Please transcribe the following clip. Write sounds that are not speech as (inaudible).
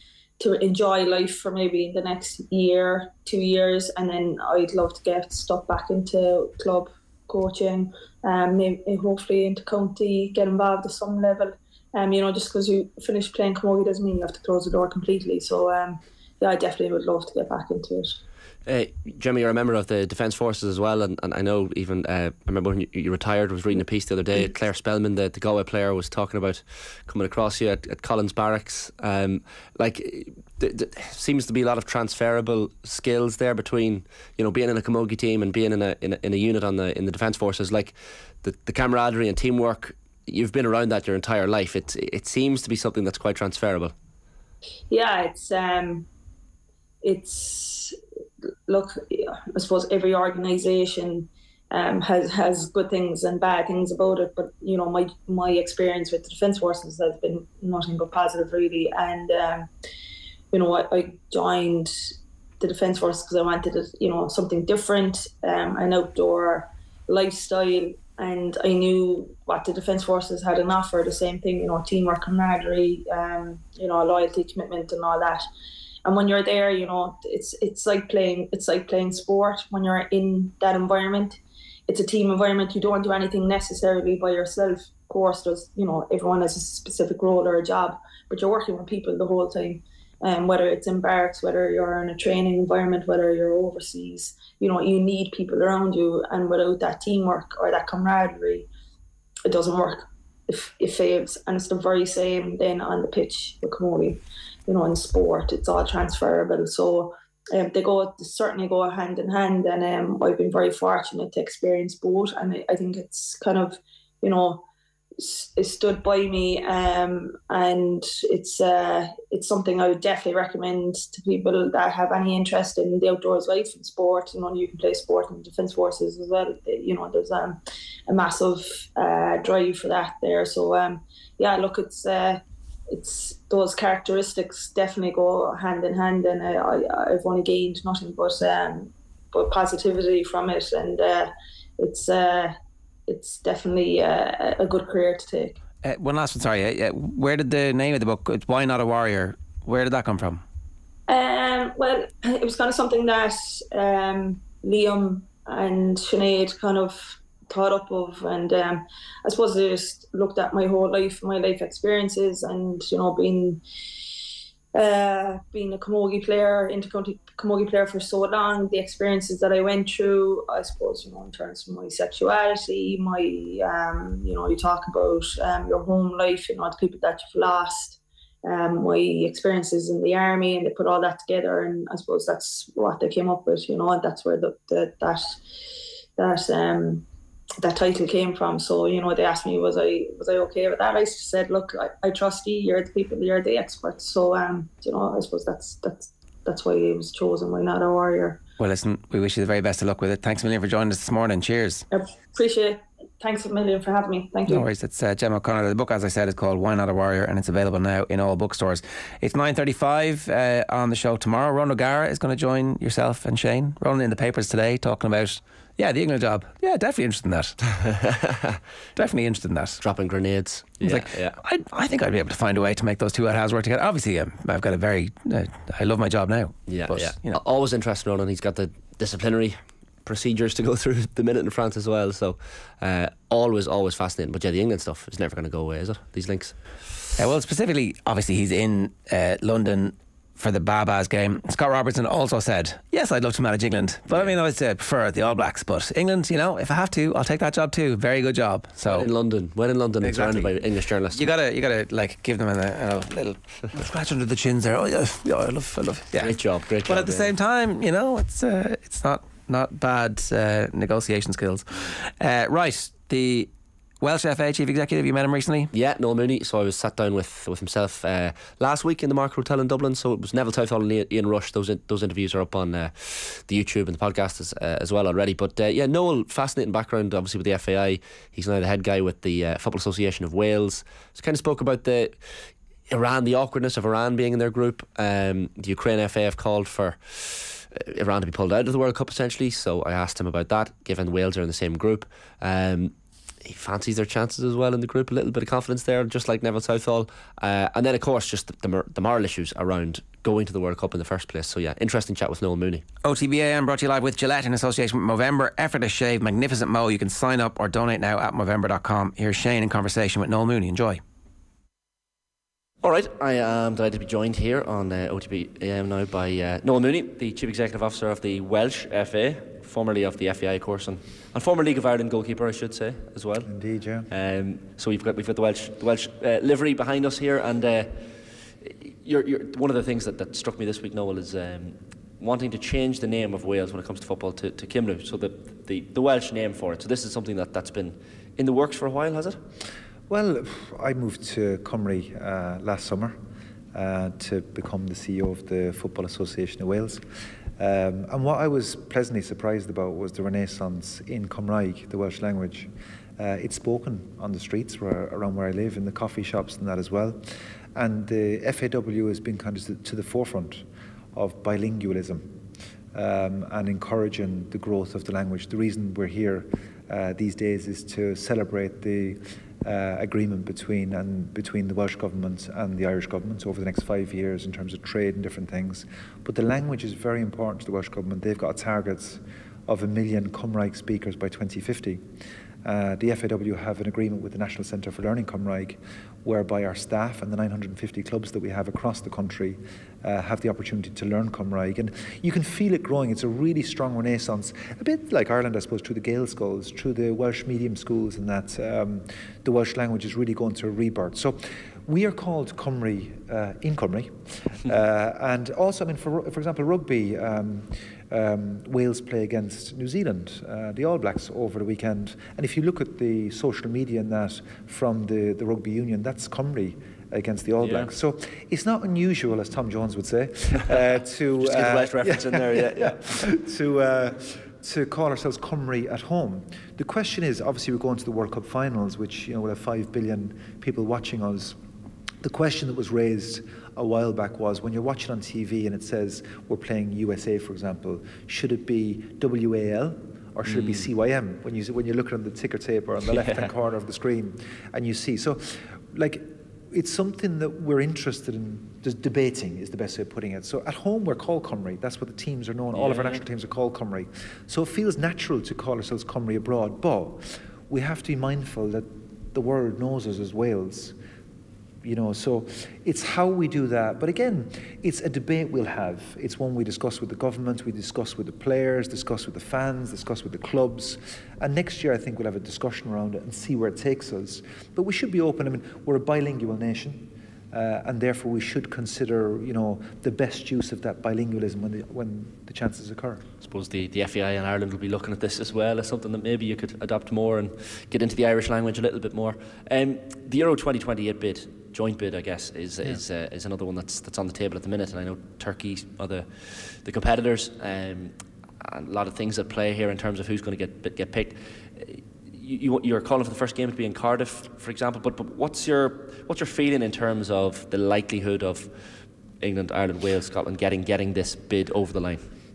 to enjoy life for maybe the next year two years and then i'd love to get stuck back into club coaching um, maybe hopefully into county get involved at some level. Um, you know just because you finish playing camogie doesn't mean you have to close the door completely. So um, yeah i definitely would love to get back into it uh, Gemma, you're a member of the Defence Forces as well, and, and I know even uh, I remember when you, you, retired. I was reading a piece the other day. Mm. Claire Spellman, the, the Galway player, was talking about coming across you at, at Collins Barracks. Um, like, th- th- seems to be a lot of transferable skills there between you know being in a camogie team and being in a, in a in a unit on the in the Defence Forces. Like the, the camaraderie and teamwork. You've been around that your entire life. It it seems to be something that's quite transferable. Yeah, it's um, it's look, I suppose every organisation um, has has good things and bad things about it, but you know my my experience with the defence forces has been nothing but positive, really. And um, you know, I, I joined the defence force because I wanted you know, something different, um, an outdoor lifestyle, and I knew what the defence forces had on offer. The same thing, you know, teamwork, camaraderie, um, you know, loyalty, commitment, and all that. And when you're there, you know, it's it's like playing it's like playing sport when you're in that environment. It's a team environment. You don't do anything necessarily by yourself. Of course, there's you know everyone has a specific role or a job, but you're working with people the whole time um, whether it's in barracks, whether you're in a training environment, whether you're overseas, you know, you need people around you. And without that teamwork or that camaraderie, it doesn't work. If it fails. And it's the very same then on the pitch with Camogie. You know, in sport, it's all transferable. So um, they go certainly go hand in hand. And um, I've been very fortunate to experience both. And I, I think it's kind of, you know, it stood by me, um, and it's uh, it's something I would definitely recommend to people that have any interest in the outdoors life and sport. You know, you can play sport in defence forces as well. You know, there's um, a massive uh, drive for that there. So um, yeah, look, it's uh, it's those characteristics definitely go hand in hand, and I, I've only gained nothing but um, but positivity from it, and uh, it's. Uh, it's definitely a, a good career to take. Uh, one last one, sorry. Uh, where did the name of the book, Why Not a Warrior, where did that come from? Um, well, it was kind of something that um, Liam and Sinead kind of thought up of, and um, I suppose I just looked at my whole life, my life experiences, and you know, being uh, being a camogie player, intercounty camogie player for so long, the experiences that I went through, I suppose, you know, in terms of my sexuality, my, um, you know, you talk about um, your home life, you know, the people that you've lost, um, my experiences in the army, and they put all that together, and I suppose that's what they came up with, you know, and that's where the, the that that um that title came from. So you know, they asked me was I was I okay with that? I said, look, I, I trust you. You're the people. You're the experts. So um, you know, I suppose that's that's that's why he was chosen. Why not a warrior? Well, listen, we wish you the very best of luck with it. Thanks a million for joining us this morning. Cheers. I appreciate it. Thanks a million for having me. Thank you. No worries. It's uh, Gemma O'Connor. The book, as I said, is called Why Not a Warrior, and it's available now in all bookstores. It's 9.35 uh, on the show tomorrow. Ron O'Gara is going to join yourself and Shane. Ron in the papers today talking about yeah, the England job. Yeah, definitely interested in that. (laughs) definitely interested in that. Dropping grenades. Yeah, like, yeah. I, I think I'd be able to find a way to make those two halves work together. Obviously, um, I've got a very, uh, I love my job now. Yeah, but, yeah. You know. Always interested in and he's got the disciplinary procedures to go (laughs) through the minute in France as well. So, uh, always, always fascinating. But yeah, the England stuff is never going to go away, is it? These links. Uh, well, specifically, obviously, he's in uh, London for the Babas game. Scott Robertson also said, Yes, I'd love to manage England. But I mean, I would prefer the All Blacks. But England, you know, if I have to, I'll take that job too. Very good job. So in London, when in London, exactly. surrounded by English journalists. You gotta, you gotta like give them a, a little (laughs) scratch under the chins there. Oh yeah, yeah, I love, I love. Yeah. Great job, great job. But at the yeah. same time, you know, it's uh, it's not not bad uh, negotiation skills. Uh, right, the Welsh FA chief executive. You met him recently. Yeah, Noel Mooney. So I was sat down with with himself uh, last week in the Marker Hotel in Dublin. So it was Neville Southall and Ian Rush. Those those interviews are up on uh, the YouTube and the podcast as, uh, as well already. But uh, yeah, Noel, fascinating background. Obviously with the FAI, he's now the head guy with the uh, Football Association of Wales. So kind of spoke about the. Iran, the awkwardness of Iran being in their group. Um, the Ukraine FA have called for uh, Iran to be pulled out of the World Cup essentially. So I asked him about that, given Wales are in the same group. Um, he fancies their chances as well in the group. A little bit of confidence there, just like Neville Southall. Uh, and then, of course, just the, the, the, moral issues around going to the World Cup in the first place. So, yeah, interesting chat with Noel Mooney. OTBAM brought to you live with Gillette in association with Movember. Effortless shave, magnificent mo. You can sign up or donate now at Movember.com. Here's Shane in conversation with Noel Mooney. Enjoy. All right, I am delighted to be joined here on uh, OTB AM now by uh, Noel Mooney, the Chief Executive Officer of the Welsh FA, formerly of the FAI course, and, and former League of Ireland goalkeeper, I should say, as well. Indeed, yeah. Um, so we've got we've got the Welsh the Welsh uh, livery behind us here, and uh, you're, you're, one of the things that, that struck me this week, Noel, is um, wanting to change the name of Wales when it comes to football to, to Cymru, so the, the the Welsh name for it. So this is something that that's been in the works for a while, has it? Well, I moved to Cymru uh, last summer uh, to become the CEO of the Football Association of Wales. Um, and what I was pleasantly surprised about was the renaissance in Cymraeg, the Welsh language. Uh, it's spoken on the streets where, around where I live, in the coffee shops and that as well. And the FAW has been kind of to the forefront of bilingualism. um, and encouraging the growth of the language. The reason we're here uh, these days is to celebrate the uh, agreement between and between the Welsh government and the Irish government over the next five years in terms of trade and different things. But the language is very important to the Welsh government. They've got targets of a million Cymraeg speakers by 2050. Uh, the FAW have an agreement with the National Centre for Learning Cymraeg, whereby our staff and the 950 clubs that we have across the country uh, have the opportunity to learn Cymraeg. And you can feel it growing. It's a really strong renaissance, a bit like Ireland, I suppose, through the Gael schools, through the Welsh medium schools, and that um, the Welsh language is really going through a rebirth. So we are called Cymru uh, in Cymru. (laughs) uh, and also, I mean, for, for example, rugby, um, um, Wales play against New Zealand, uh, the All Blacks, over the weekend. And if you look at the social media and that from the, the rugby union, that's Cymru against the All Yeah. Blacks. So it's not unusual, as Tom Jones would say, (laughs) uh, to Just uh, Welsh reference in there, yeah, yeah. (laughs) to uh, to call ourselves Cymru at home. The question is, obviously, we're going to the World Cup finals, which you know will have five billion people watching us. The question that was raised a while back was when you're watching on TV and it says we're playing USA, for example, should it be WAL or should it be Mm. CYM when you when you're looking on the ticker tape or on the Yeah. left hand corner of the screen and you see so like it's something that we're interested in just debating is the best way of putting it. So at home we're called Cymru. That's what the teams are known. All of our national teams are called Cymru. So it feels natural to call ourselves Cymru abroad, but we have to be mindful that the world knows us as Wales. You know, so it's how we do that. But again, it's a debate we'll have. It's one we discuss with the government, we discuss with the players, discuss with the fans, discuss with the clubs. And next year, I think we'll have a discussion around it and see where it takes us. But we should be open. I mean, we're a bilingual nation. Uh, and therefore, we should consider, you know, the best use of that bilingualism when the, when the chances occur. I suppose the, the FAI in Ireland will be looking at this as well as something that maybe you could adopt more and get into the Irish language a little bit more. Um, the Euro 2028 bid, joint bid, I guess, is Yeah. is, uh, is another one that's that's on the table at the minute. And I know Turkey are the the competitors. Um, and a lot of things at play here in terms of who's going to get get picked. You, you, you're calling for the first game to be in Cardiff, for example. But, but what's your what's your feeling in terms of the likelihood of England, Ireland, Wales, Scotland getting getting this bid over the line?